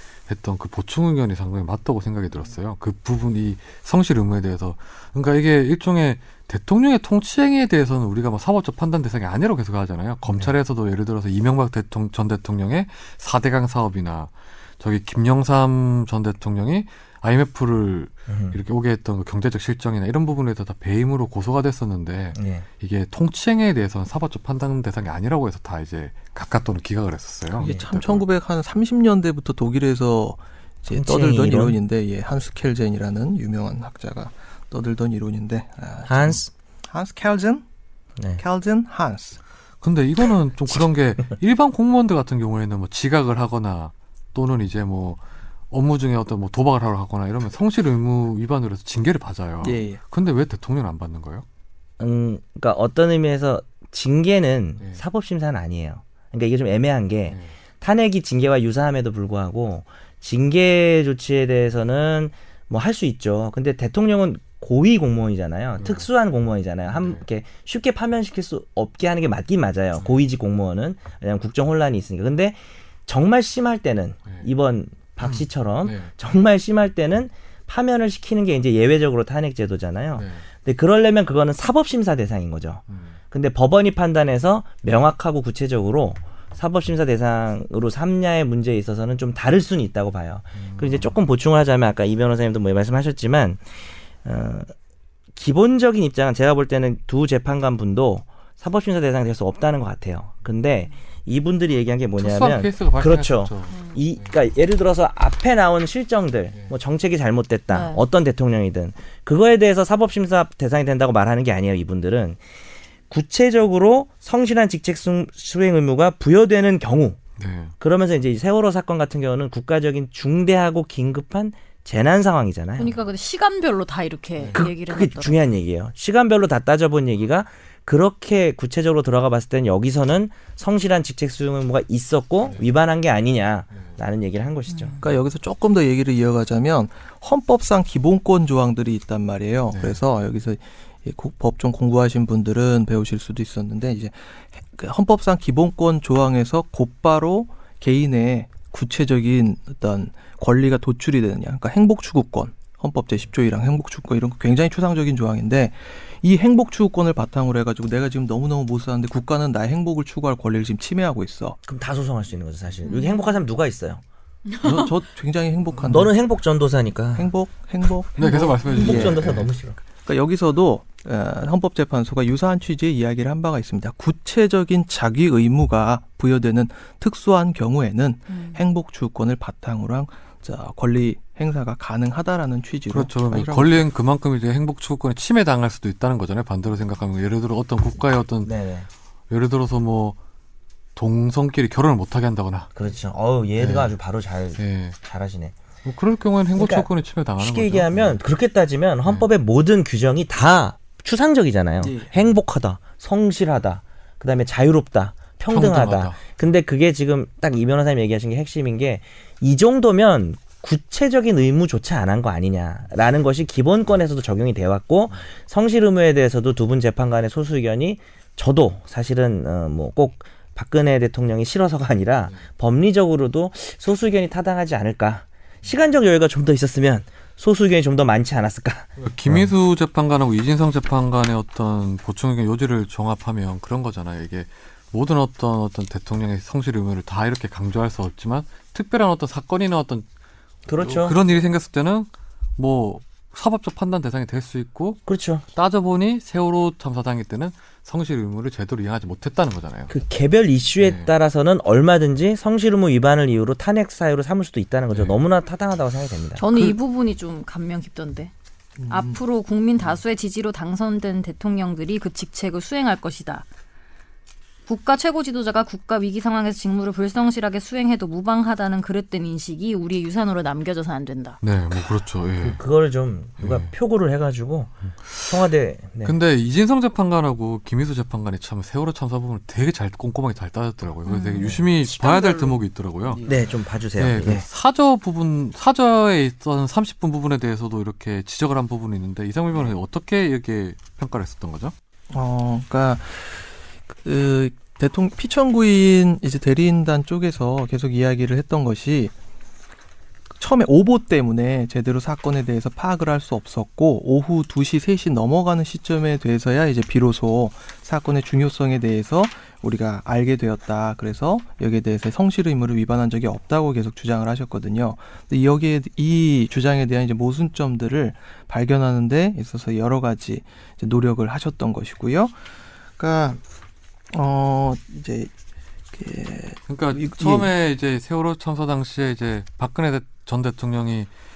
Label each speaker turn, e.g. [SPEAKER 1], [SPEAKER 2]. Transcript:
[SPEAKER 1] 했던 그 보충 의견이 상당히 맞다고 생각이 들었어요. 그 부분이 성실 의무에 대해서. 그러니까 이게 일종의 대통령의 통치행위에 대해서는 우리가 뭐 사법적 판단 대상이 아니라고 계속 하잖아요. 검찰에서도 예를 들어서 이명박 대통령, 전 대통령의 4대강 사업이나 저기 김영삼 전 대통령이 IMF를
[SPEAKER 2] 음.
[SPEAKER 1] 이렇게 오게 했던 그 경제적 실정이나 이런 부분에서 다 배임으로 고소가 됐었는데
[SPEAKER 2] 예.
[SPEAKER 1] 이게 통치행위에 대해서는 사법적 판단 대상이 아니라고 해서 다 이제 각각 또는 기각을 했었어요.
[SPEAKER 3] 이게 참 1930년대부터 독일에서 이제
[SPEAKER 2] 통치행
[SPEAKER 3] 떠들던
[SPEAKER 2] 이론?
[SPEAKER 3] 이론? 인데 예, 한스 켈젠이라는 유명한 학자가 떠들던 이론인데 아,
[SPEAKER 2] 한스.
[SPEAKER 3] 한스 켈젠,
[SPEAKER 2] 네.
[SPEAKER 3] 켈젠 한스.
[SPEAKER 1] 근데 이거는 좀 그런 게 일반 공무원들 같은 경우에는 뭐 지각을 하거나 또는 이제 뭐 업무 중에 어떤 뭐 도박을 하러 가거나 이러면 성실 의무 위반으로 해서 징계를 받아요.
[SPEAKER 3] 예, 예.
[SPEAKER 1] 근데 왜 대통령은 안 받는 거예요?
[SPEAKER 2] 음, 그러니까 어떤 의미에서 징계는
[SPEAKER 1] 예.
[SPEAKER 2] 사법심사는 아니에요. 그러니까 이게 좀 애매한 게
[SPEAKER 1] 예.
[SPEAKER 2] 탄핵이 징계와 유사함에도 불구하고 징계 조치에 대해서는 뭐 할 수 있죠. 근데 대통령은 고위 공무원이잖아요.
[SPEAKER 1] 네.
[SPEAKER 2] 특수한 공무원이잖아요. 한
[SPEAKER 1] 네.
[SPEAKER 2] 이렇게 쉽게 파면시킬 수 없게 하는 게 맞긴 맞아요. 고위직 공무원은 왜냐면 국정 혼란이 있으니까. 근데 정말 심할 때는
[SPEAKER 1] 네.
[SPEAKER 2] 이번 박 씨처럼
[SPEAKER 1] 네.
[SPEAKER 2] 정말 심할 때는 파면을 시키는 게 이제 예외적으로 탄핵 제도잖아요.
[SPEAKER 1] 네.
[SPEAKER 2] 근데 그러려면 그거는 사법 심사 대상인 거죠.
[SPEAKER 1] 음.
[SPEAKER 2] 근데 법원이 판단해서 명확하고 구체적으로 사법심사 대상으로 삼냐의 문제에 있어서는 좀 다를 수는 있다고 봐요. 그리고 이제 조금 보충을 하자면 아까 이 변호사님도 뭐 말씀하셨지만 어, 기본적인 입장은 제가 볼 때는 두 재판관 분도 사법심사 대상이 될 수 없다는 것 같아요. 근데 이분들이 얘기한 게
[SPEAKER 1] 특수한
[SPEAKER 2] 뭐냐면
[SPEAKER 1] 케이스가
[SPEAKER 2] 그렇죠.
[SPEAKER 1] 발생했었죠.
[SPEAKER 2] 이, 그러니까 예를 들어서 앞에 나온 실정들, 뭐 정책이 잘못됐다,
[SPEAKER 4] 네.
[SPEAKER 2] 어떤 대통령이든 그거에 대해서 사법심사 대상이 된다고 말하는 게 아니에요. 이분들은 구체적으로 성실한 직책 수- 수행 의무가 부여되는 경우,
[SPEAKER 1] 네.
[SPEAKER 2] 그러면서 이제 이 세월호 사건 같은 경우는 국가적인 중대하고 긴급한 재난 상황이잖아요.
[SPEAKER 4] 보니까 근데 시간별로 다 이렇게
[SPEAKER 2] 그,
[SPEAKER 4] 그러니까 얘기를
[SPEAKER 2] 그게
[SPEAKER 4] 했더라고요.
[SPEAKER 2] 중요한 얘기예요. 시간별로 다 따져본 얘기가 그렇게 구체적으로 들어가 봤을 때는 여기서는 성실한 직책 수행 의무가 있었고 위반한 게 아니냐라는 얘기를 한 것이죠.
[SPEAKER 4] 음.
[SPEAKER 3] 그러니까 여기서 조금 더 얘기를 이어가자면 헌법상 기본권 조항들이 있단 말이에요.
[SPEAKER 1] 네.
[SPEAKER 3] 그래서 여기서 이 고- 법 좀 공부하신 분들은 배우실 수도 있었는데 이제 그 헌법상 기본권 조항에서 곧바로 개인의 구체적인 어떤 권리가 도출이 되느냐. 그러니까 행복 추구권. 헌법 제10조이랑 행복 추구권 이런 거 굉장히 추상적인 조항인데 이 행복 추구권을 바탕으로 해 가지고 내가 지금 너무너무 못 사는데 국가는 나의 행복을 추구할 권리를 지금 침해하고 있어.
[SPEAKER 2] 그럼 다 소송할 수 있는 거죠 사실. 여기 행복한 사람 누가 있어요?
[SPEAKER 3] 너, 저 굉장히 행복한데.
[SPEAKER 2] 너는 음. 행복 전도사니까. 예.
[SPEAKER 3] 행복, 행복.
[SPEAKER 1] 네, 계속 말씀해
[SPEAKER 2] 행복
[SPEAKER 1] 주세요.
[SPEAKER 2] 전도사 너무 싫어.
[SPEAKER 3] 그러니까 여기서도 어, 헌법재판소가 유사한 취지의 이야기를 한 바가 있습니다. 구체적인 자기 의무가 부여되는 특수한 경우에는 행복 주권을 바탕으로 한 자, 권리 행사가 가능하다라는 취지로
[SPEAKER 1] 그렇죠.
[SPEAKER 3] 이라고-
[SPEAKER 1] 권리는 그만큼 이제 행복 추구권이 침해당할 수도 있다는 거잖아요. 반대로 생각하면 예를 들어 어떤 국가의 어떤
[SPEAKER 2] 네네.
[SPEAKER 1] 예를 들어서 뭐 동성끼리 결혼을 못하게 한다거나
[SPEAKER 2] 그렇죠. 어우 얘가
[SPEAKER 1] 네.
[SPEAKER 2] 아주 바로 잘
[SPEAKER 1] 예
[SPEAKER 2] 잘하시네.
[SPEAKER 1] 뭐 그럴 경우에는 행복
[SPEAKER 2] 그러니까
[SPEAKER 1] 조건이 침해당하는
[SPEAKER 2] 쉽게
[SPEAKER 1] 거죠.
[SPEAKER 2] 얘기하면 그렇게 따지면 헌법의 모든 규정이 다 추상적이잖아요.
[SPEAKER 3] 예.
[SPEAKER 2] 행복하다, 성실하다, 그다음에 자유롭다, 평등하다.
[SPEAKER 1] 평등하다.
[SPEAKER 2] 근데 그게 지금 딱 이 변호사님 얘기하신 게 핵심인 게 이 정도면 구체적인 의무조차 안 한 거 아니냐라는 것이 기본권에서도 적용이 돼 왔고 성실 의무에 대해서도 두 분 재판관의 소수 의견이 저도 사실은 어, 뭐꼭 박근혜 대통령이 싫어서가 아니라 법리적으로도 소수 의견이 타당하지 않을까. 시간적 여유가 좀 더 있었으면 소수 의견이 좀 더 많지 않았을까.
[SPEAKER 1] 그러니까 김희수 재판관하고 이진성 재판관의 어떤 보충 의견 요지를 종합하면 그런 거잖아요. 이게 모든 어떤 어떤 대통령의 성실 의무를 다 이렇게 강조할 수 없지만 특별한 어떤 사건이나 어떤
[SPEAKER 2] 그렇죠.
[SPEAKER 1] 그런 일이 생겼을 때는 뭐 사법적 판단 대상이 될 수 있고
[SPEAKER 2] 그렇죠.
[SPEAKER 1] 따져보니 세월호 참사당일 때는 성실 의무를 제대로 이행하지 못했다는 거잖아요.
[SPEAKER 2] 그 개별 이슈에
[SPEAKER 1] 네.
[SPEAKER 2] 따라서는 얼마든지 성실의무 위반을 이유로 탄핵 사유로 삼을 수도 있다는 거죠.
[SPEAKER 1] 네.
[SPEAKER 2] 너무나 타당하다고 생각이 됩니다.
[SPEAKER 4] 저는
[SPEAKER 1] 그
[SPEAKER 4] 이 부분이 좀 감명 깊던데.
[SPEAKER 1] 음.
[SPEAKER 4] 앞으로 국민 다수의 지지로 당선된 대통령들이 그 직책을 수행할 것이다. 국가 최고 지도자가 국가 위기 상황에서 직무를 불성실하게 수행해도 무방하다는 그릇된 인식이 우리의 유산으로 남겨져서 안 된다.
[SPEAKER 1] 네, 뭐 그렇죠. 예.
[SPEAKER 2] 그거를 좀 누가 표고를 해가지고 청와대
[SPEAKER 1] 음.
[SPEAKER 2] 네.
[SPEAKER 1] 근데 이진성 재판관하고 김희수 재판관이 참 세월호 참사 부분을 되게 잘 꼼꼼하게 잘 따졌더라고요. 그래서 되게 유심히 봐야 될 음, 대목이 있더라고요.
[SPEAKER 2] 네, 좀 봐주세요.
[SPEAKER 1] 네, 그
[SPEAKER 2] 네.
[SPEAKER 1] 사저 부분 사저에 있던 30분 부분에 대해서도 이렇게 지적을 한 부분이 있는데 이상민 변호사님 어떻게 이렇게 평가를 했었던 거죠?
[SPEAKER 3] 어, 그러니까 그 대통령 피청구인 이제 대리인단 쪽에서 계속 이야기를 했던 것이 처음에 오보 때문에 제대로 사건에 대해서 파악을 할 수 없었고 오후 2시 3시 넘어가는 시점에 대해서야 이제 비로소 사건의 중요성에 대해서 우리가 알게 되었다. 그래서 여기에 대해서 성실 의무를 위반한 적이 없다고 계속 주장을 하셨거든요. 근데 여기에 이 주장에 대한 이제 모순점들을 발견하는 데 있어서 여러 가지 이제 노력을 하셨던 것이고요. 그러니까 어 이제 이렇게
[SPEAKER 1] 그러니까
[SPEAKER 3] 이- 예.
[SPEAKER 1] 처음에 이제 세월호 참사 당시에 이제 박근혜 대- 전 대통령이